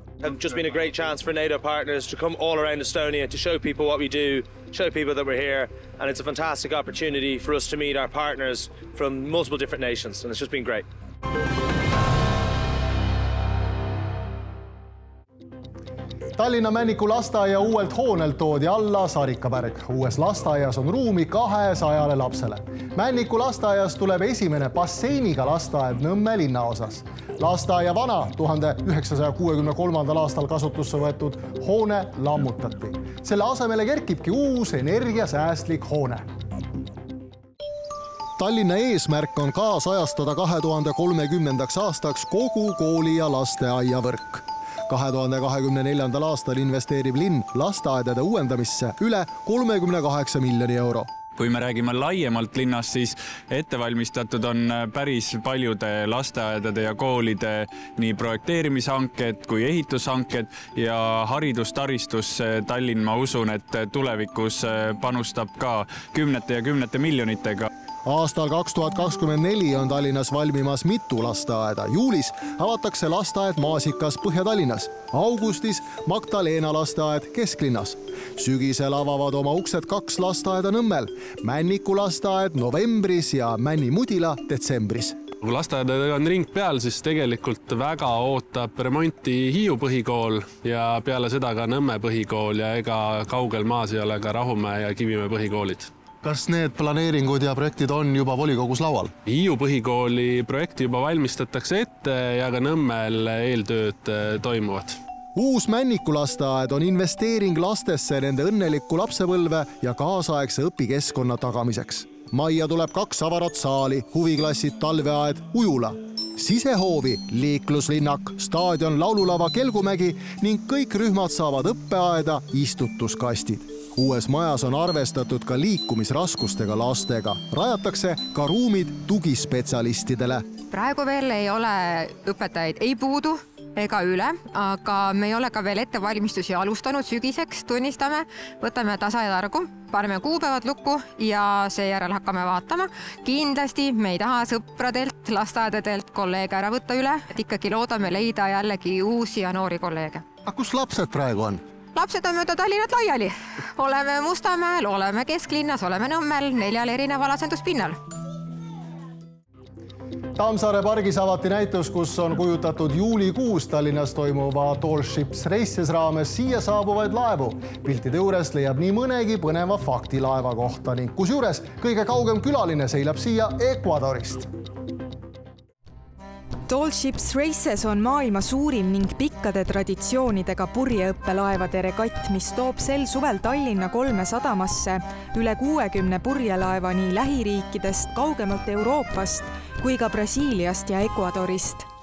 Have just been a great chance for NATO partners to come all around Estonia to show people what we do, show people that we're here, and it's a fantastic opportunity for us to meet our partners from multiple different nations, and it's just been great. Tallinna Männiku lasteaia uuelt hoonelt toodi alla sarikapärg. uues lasteaias on ruumi kahesajale lapsele. Männiku lasteaias tuleb esimene basseiniga lasteaed Nõmme linnaosas. lasteaia vana tuhande üheksasaja kuuekümne kolmandal aastal kasutusse võetud hoone lammutati. selle asemele kerkibki uus energiasäästlik hoone Tallinna eesmärk on kaasajastada kahe tuhande kolmekümnendaks aastaks kogu kooli ja lasteaiavõrk kahe tuhande kahekümne neljandal aastal investeerib linn lasteaedade uuendamisse üle kolmekümne kaheksa miljoni euro. kui me räägime laiemalt linnast, siis ette valmistatud on päris paljude lasteaedade ja koolide nii projekteerimishanked kui ehitushanked ja haridustaristusse Tallinn, ma usun, et tulevikus panustab ka kümnete ja kümnete miljonitega aastal kaks tuhat kakskümmend neli on Tallinnas valmimas mitu lasteaeda. juulis avatakse lasteaed Maasikas Põhja-Tallinnas, augustis Magdalena lasteaed kesklinnas. sügisel avavad oma uksed kaks lasteaeda Nõmmel, Männiku lasteaed novembris ja Männi-Mudila detsembris kui lasteaedadega on ring peal, siis tegelikult väga ootab remonti Hiiu põhikool ja peale seda ka Nõmme põhikool ja ega kaugel maas ei ole ka Rahumäe ja Kivimäe põhikoolid kas need planeeringud ja projektid on juba volikogus laual? Hiiu põhikooli projekti juba valmistatakse ette ja ka Nõmmel eeltööd äh, toimuvad uus Männiku lasteaed on investeering lastesse nende õnnelikku lapsepõlve ja kaasaegse õpikeskkonna tagamiseks. majja tuleb kaks avarat saali, huviklassid, talveaed, ujula. sisehoovi liikluslinnak, staadion, laululava Kelgumägi ning kõik rühmad saavad õppeaeda istutuskastid uues majas on arvestatud ka liikumisraskustega lastega, rajatakse ka ruumid tugispetsialistidele. praegu veel ei ole õpetajaid ei puudu ega üle, aga me ei ole ka veel ettevalmistusi alustanud sügiseks, tunnistame, võtame tasajargu, paneme kuupäevad lukku ja seejärel hakkame vaatama. kindlasti me ei taha sõpradelt, lasteaedadelt kolleege ära võtta üle, et ikkagi loodame leida jällegi uusi ja noori kolleege. aga kus lapsed praegu on? Lapsed on mööda Tallinnat laiali. oleme Mustamäel, oleme kesklinnas, oleme Nõmmel, neljal erineval asenduspinnal. Tammsaare pargis avati näitus, kus on kujutatud juulikuus Tallinnas toimuva Tall Ships Races raames siia saabuvaid laevu. piltide juures leiab nii mõnegi põneva fakti laeva kohta ning kusjuures kõige kaugem külaline seilab siia Ecuadorist Tall Ships Races on maailma suurim ning pikkade traditsioonidega purjeõppelaevade regatt, mis toob sel suvel Tallinna kolme sadamasse üle kuuekümne purjelaeva nii lähiriikidest, kaugemalt Euroopast kui ka Brasiiliast ja Ecuadorist.